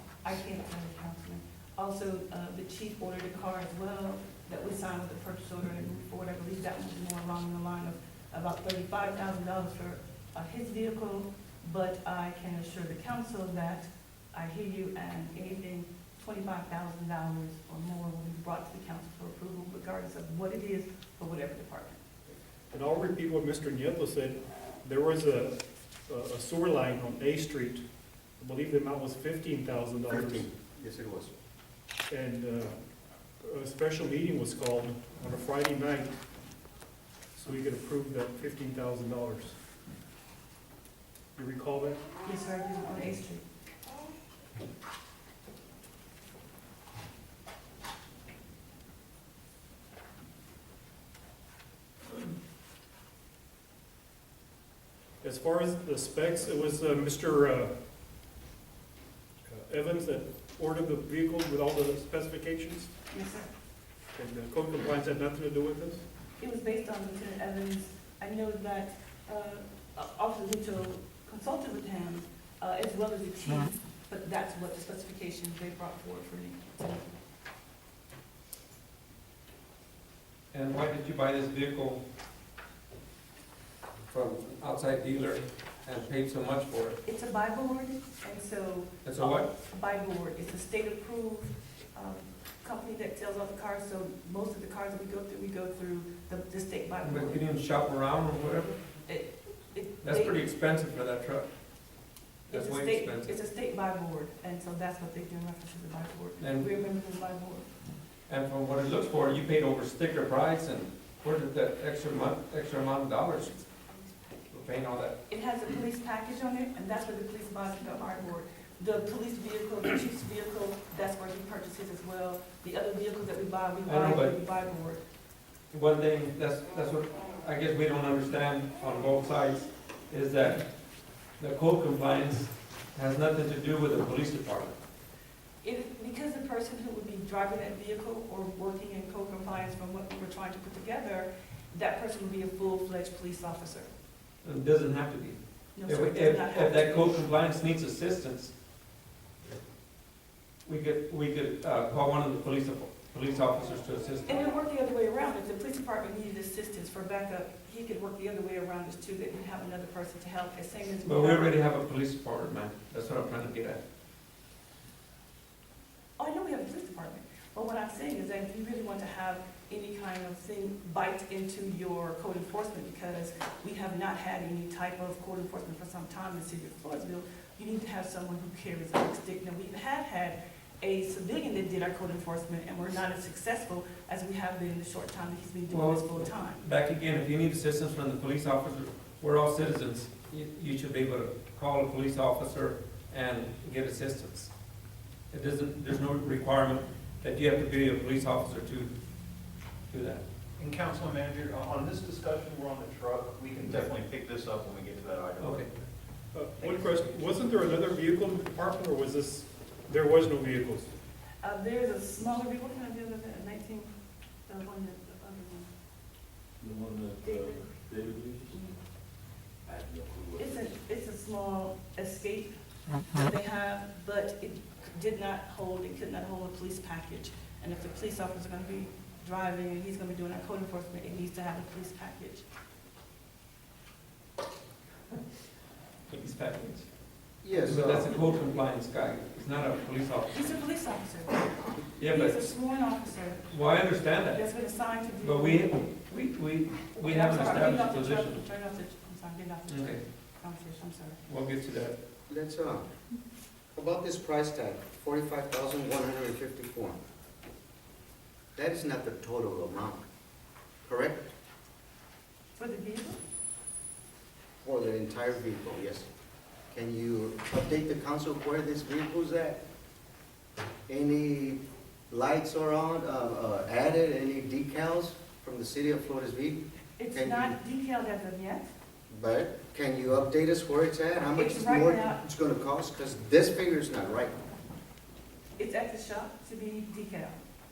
I can't tell you, Councilman. Also, uh, the chief ordered a car as well that we signed with the purchase order and moved forward. I believe that was more along the line of about thirty-five thousand dollars for uh, his vehicle. But I can assure the council that I hear you and anything twenty-five thousand dollars or more will be brought to the council for approval regardless of what it is for whatever department. And I'll repeat what Mr. Nieto said, there was a, a sewer line on A Street, I believe the amount was fifteen thousand dollars. Thirteen, yes, it was. And, uh, a special meeting was called on a Friday night, so we could approve that fifteen thousand dollars. You recall that? Yes, sir, I do, on A Street. As far as the specs, it was uh, Mr. uh, Evans that ordered the vehicle with all the specifications, Yes, sir. and the code compliance had nothing to do with this? It was based on Lieutenant Evans. I know that uh, Officer Mitchell consulted with him uh, as well as the chief, but that's what the specifications they brought forward for me. And why did you buy this vehicle from an outside dealer and paid so much for it? It's a buy board, and so. It's a what? A buy board. It's a state-approved um, company that sells all the cars, so most of the cars that we go through, we go through the the state buy But you board. didn't shop around or whatever? It- That's they- pretty expensive for that truck. it's That's a way state- expensive. It's a state buy board, and so that's what they do in reference to the buy board. And- We remember the buy board. And from what it looks for, you paid over sticker price and where did that extra month, extra amount of dollars for paying all that? It has a police package on it, and that's where the police buys the hardware. The police vehicle, the chief's vehicle, that's where he purchases as well. The other vehicles that we buy, we I know, buy, but- we buy board. One thing, that's, that's what, I guess we don't understand on both sides, is that the code compliance has nothing to do with the police department. It, because the person who would be driving that vehicle or working in code compliance from what we were trying to put together, that person would be a full-fledged police officer. It doesn't have to be. No, If, sir, it if, does not have if to that be. code compliance needs assistance, we could, we could, uh, call one of the police, police officers to assist. And them. it worked the other way around. If the police department needed assistance for backup, he could work the other way around as too, that you have another person to help, as same as. But we already have a police department, man, that's what I'm trying to get at. Oh, I know we have a police department, but what I'm saying is that if you really want to have any kind of thing bite into your code enforcement, because we have not had any type of code enforcement for some time in the city of Floresville, you need to have someone who carries a big stick. Now, we have had a civilian that did our code enforcement, and we're not as successful as we have been in the short time that he's been doing this Well- full time. Back again, if you need assistance from the police officer, we're all citizens, you, you should be able to call a police officer and get assistance. It doesn't, there's no requirement that you have to be a police officer to do that. And council manager, on- on this discussion, we're on the truck, we can definitely pick this up when we get to that item. Okay. Uh, One question, wasn't there another vehicle in the department, or was this, there was no vehicles? Uh, there's a smaller, what kind of deal is that, nineteen, the one that, the other one? The one that uh, David uses? I have no clue what it It's a, is. it's a small escape that they have, but it did not hold, it could not hold a police package. And if the police officer's gonna be driving, and he's gonna be doing our code enforcement, it needs to have a police package. Police package. Yes, But that's uh, a code compliance guy, it's not a police officer. He's a police officer, Yeah, he's but a sworn officer, Well, I understand that, that's been assigned to do. but we, we, we, we have an I'm sorry, I'm getting established off the truck, position. Turn off the, I'm sorry, I'm getting off the Okay, conversation, I'm sorry. we'll get to that. Let's, uh, about this price tag, forty-five thousand one hundred and fifty-four. That is not the total amount, correct? For the vehicle, For the entire vehicle, yes. Can you update the council where this vehicle's at? Any lights are on, uh, uh, added, any decals from the city of Floresville? it's Thank not detailed as of yet, But can you update us where it's at, how much It's right more now- it's gonna cost? Because this figure's not right, it's at the shop to be detailed.